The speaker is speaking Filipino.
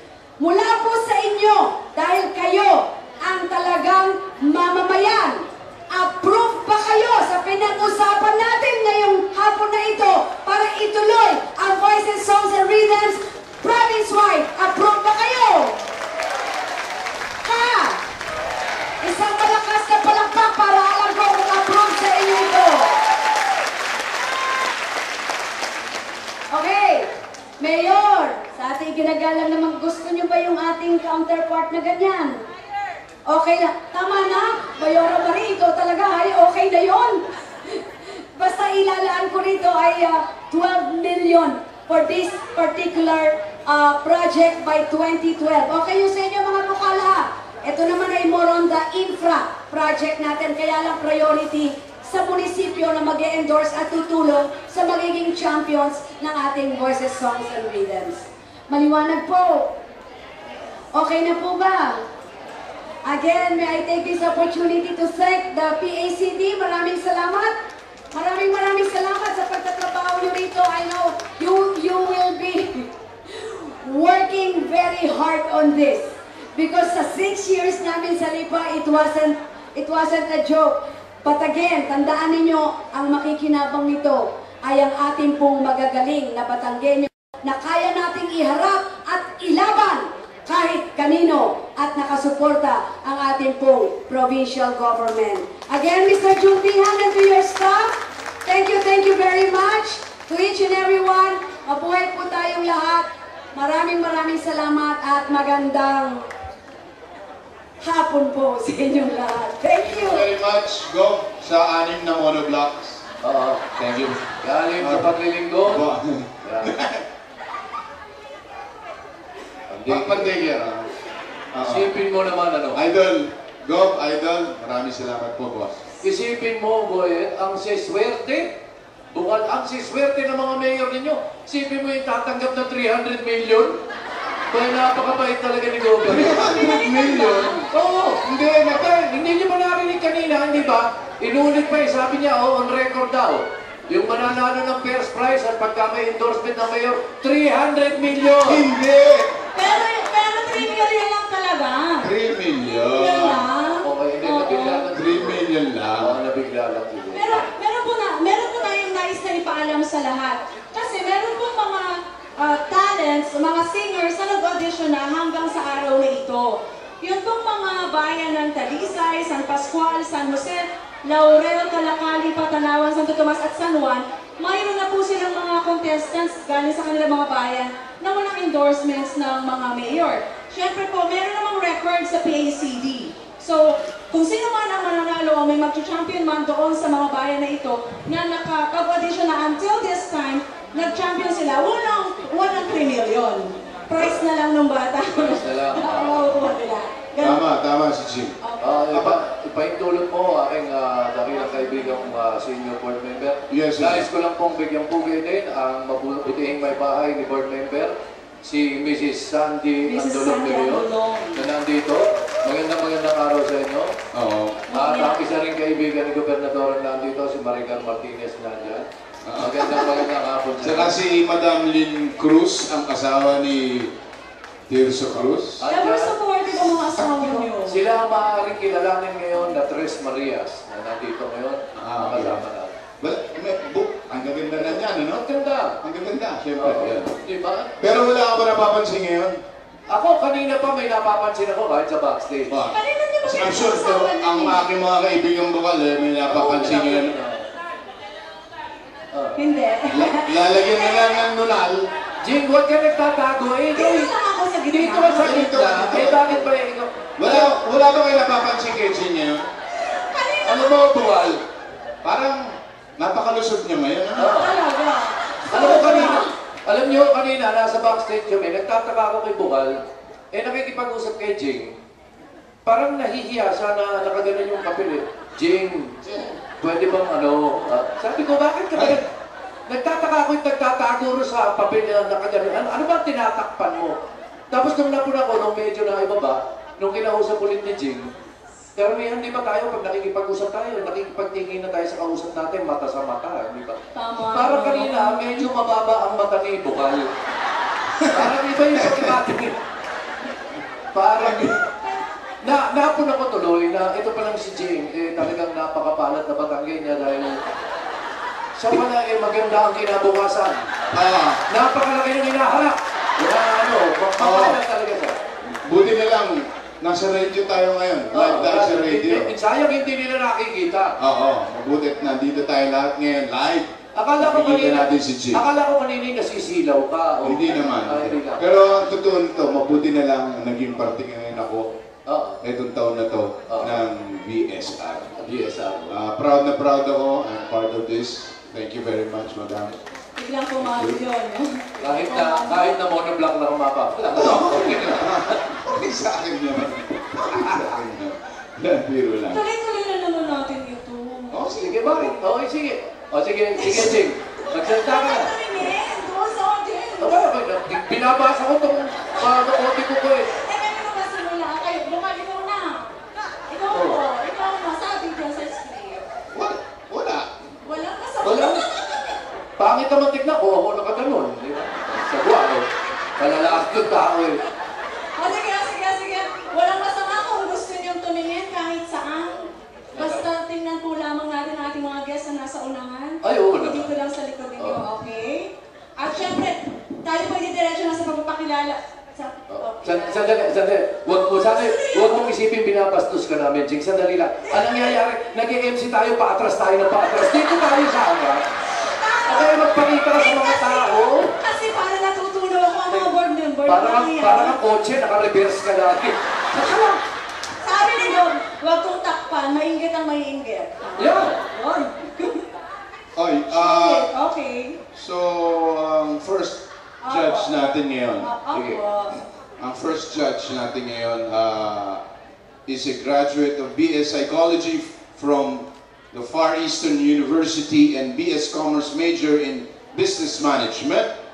inyo, dahil kayo ang talagang mamamayan. Approve ba kayo sa pinag-usapan natin ngayong hapon na ito para ituloy ang Voices, Songs, and Rhythms province-wide? Approve ba kayo? Ha? Isang malakas na palakpak para alam ko kung approve sa inyo ito. Okay. Mayor, sa ating ginagalang naman, gusto nyo ba yung ating counterpart na ganyan? Okay na. Tama na. Mayora Marie, ikaw talaga ay okay na yon. Basta ilalaan ko rito ay ah, 12 million for this particular ah, project by 2012. Okay yung sa inyo mga bukala. Ito naman ay more on the infra project natin. Kaya lang priority sa munisipyo na mag endorse at tutulong sa magiging champions ng ating Voices, Songs, and Rhythms. Maliwanag po. Okay na po ba? Again, may I take this opportunity to thank the PACD. Maraming salamat. Maraming maraming salamat sa pagtatrabaho nyo rito. I know you, you will be working very hard on this. Because sa six years namin sa Lipa, it wasn't, it wasn't a joke. But again, tandaan ninyo, ang makikinabang nito ay ang ating pong magagaling na Batanggenyo na kaya nating iharap at ilaban kahit kanino at nakasuporta ang ating pong provincial government. Again, Mr. Juntihan and to your staff, thank you, thank you very much to each and everyone. Mabuhay po tayong lahat. Maraming maraming salamat at magandang hapon po sa inyong lahat. Thank you. very much, Go, sa anim na monoblocks. Oo, thank you. Galing sa paglilinggo. Ba- Yan. Pa- Pandigir. ah. Isipin mo naman ano. Idol, Go, Idol, maraming salamat po, boss. Isipin mo, Boyet, ang siswerte. Bukal ang siswerte ng mga mayor ninyo. Isipin mo yung tatanggap ng 300 million. Kaya napakabait talaga ni Gogo. 300 million? Oo, hindi, naka, hindi niyo ba narinig kanina, hindi ba? Inulit pa eh, sabi niya, oh, on record daw. Yung mananalo ng first prize at pagka may endorsement ng mayor, 300 million! Hindi! Pero, pero 3 million lang talaga. 3 Yan million. lang. Okay, hindi, Oo. nabigla lang. 3 million Oo, lang. nabigla lang. Pero, meron po na, meron po tayong nais na ipaalam sa lahat. Kasi meron contestants, mga singers na nag-audition na hanggang sa araw na ito. Yun pong mga bayan ng Talisay, San Pascual, San Jose, Laurel, Calacali, Patanawan, Santo Tomas at San Juan, mayroon na po silang mga contestants galing sa kanilang mga bayan na walang endorsements ng mga mayor. Siyempre po, meron namang record sa PACD. So, kung sino man ang mananalo o may mag-champion man doon sa mga bayan na ito na nakapag-audition na until this time, nag-champion sila, walang, walang 3 million. Price na lang ng bata. Price na lang. Nila. Ganun. Tama, tama si Jim. Ah, ipa, ipaintulot mo aking uh, dakilang kaibigang ah, senior board member. Yes, yes. Nais ko lang pong bigyang pugay din ang mabutihing may bahay ni board member, si Mrs. Sandy Mrs. Andolong Sandy Andolong. na nandito. Magandang magandang araw sa inyo. Oo. At ang isa rin kaibigan ni Gobernador na nandito, si Maricar Martinez nandyan. Magandang magandang hapon sa Saka si Madam Lynn Cruz, ang asawa ni Tirso Cruz. Ever supported ang mga asawa niyo? Sila ang maaaring kilalanin ngayon na Tres Marias na nandito ngayon. Ah, okay. Kasama natin. Well, may book. Ang gaganda na niyan, ano? Ang ganda. Ang gaganda, syempre. Oh, yan. Di ba? Pero wala ka ba napapansin ngayon? Ako kanina pa may napapansin ako kahit sa backstage. Ba? Kanina niyo ba I'm sure to, ang aking mga kaibigang bukal, eh, may napapansin ngayon. Ah. Hindi. La- lalagyan na lang ng nunal. Jing, huwag ka nagtatago eh. Dito sa ka sa Dito. Eh bakit ba eh? ikaw? Wala, wala ba kayo napapansin kay Jin ngayon? Ano mo, Buwal? Parang napakalusog niya ngayon. Ano? Talaga. Alam mo kanina, alam niyo kanina nasa backstage kami, nagtataka ako kay Bukal, eh nakikipag-usap kay Jing, parang nahihiya siya na nakaganon yung eh. Jing, pwede bang ano, ah, sabi ko, bakit ka ba Nagtataka ako yung nagtatago rin sa papel na nakaganon. Ano, ano ba ang tinatakpan mo? Tapos nung napuna ko, nung medyo na ibaba, nung kinausap ulit ni Jing, karamihan di ba tayo, pag nakikipag-usap tayo, nakikipagtingin na tayo sa kausap natin, mata sa mata, di ba? Tama. Para kanina, medyo mababa ang mata ni Bukal. Parang iba yung pagkating. Parang, na, napuna ko tuloy na ito pa lang si Jing, eh, talagang napakapalat na batanggay niya dahil siya pala eh maganda ang kinabukasan. Ah, Napakalaki ng hinaharap. Wala ano, mapapalat talaga siya. buti na lang, nasa radio tayo ngayon. Live tayo sa radio. Sayang hindi nila nakikita. Oo, mabuti at nandito tayo lahat ngayon live. Akala ko kanina, natin si Jim. akala ko kanina nasisilaw ka. o- Hindi naman. Ah, lang. Pero ang totoo nito, mabuti na lang naging parte ngayon ako Oo. itong taon na to ng VSR. DSR. Ah, proud na proud ako. I'm part of this. Thank you very much, madam. Biglang pumasok yun. Kahit na, kahit na monoblock na kumapa. Wala. Okay sa akin naman. Okay sa akin naman. Biro lang. Tuloy-tuloy na naman natin ito. Oh, Sige, bakit? Okay, sige. O sige, sige, Jing. Magsalita ka na. Tumingin! Doon sa audience! Aba, aba, binabasa ko itong uh, kote ko ko eh. Eh, kanino ba simula? Kayo, bukal ikaw na. Ikaw Oh. po. Ikaw masabi dyan sa script. Wala. Wala. Walang kasama. Wala. Pangit naman tignan ko, ako nakaganon. Di ba? Sa buwan, eh. Kalalakas yung tao eh. O sige, sige, sige. Walang masama kung gusto niyong tumingin kahit saan. Basta tingnan po lamang natin ang ating mga guests na nasa unahan. Ay, oo naman. Dito lang sa likod ninyo, okay? At syempre, tayo pwede diretso na sa pagpapakilala. Sa, Oh, San- Sandali, sandali. Huwag mo, sana, huwag mong isipin binabastos ka namin, Jing. Sandali lang. Anong nangyayari? Nag-MC tayo, paatras tayo ng paatras. Dito tayo sa harap. Kaya magpakita ka sa mga tao. Kasi para natutulo ako ang mga board member. Parang, Bakit? parang ang kotse, naka-reverse ka lagi. Saka lang. Sabi ninyo, huwag kong takpan, mainggit ang maiinggit. Yan. Yun. Oy, Okay, ah, okay. so, ang first judge natin ngayon, Ah, Sige. Opo. ang first judge natin ngayon ah, is a graduate of BS Psychology from the Far Eastern University and BS Commerce major in Business Management.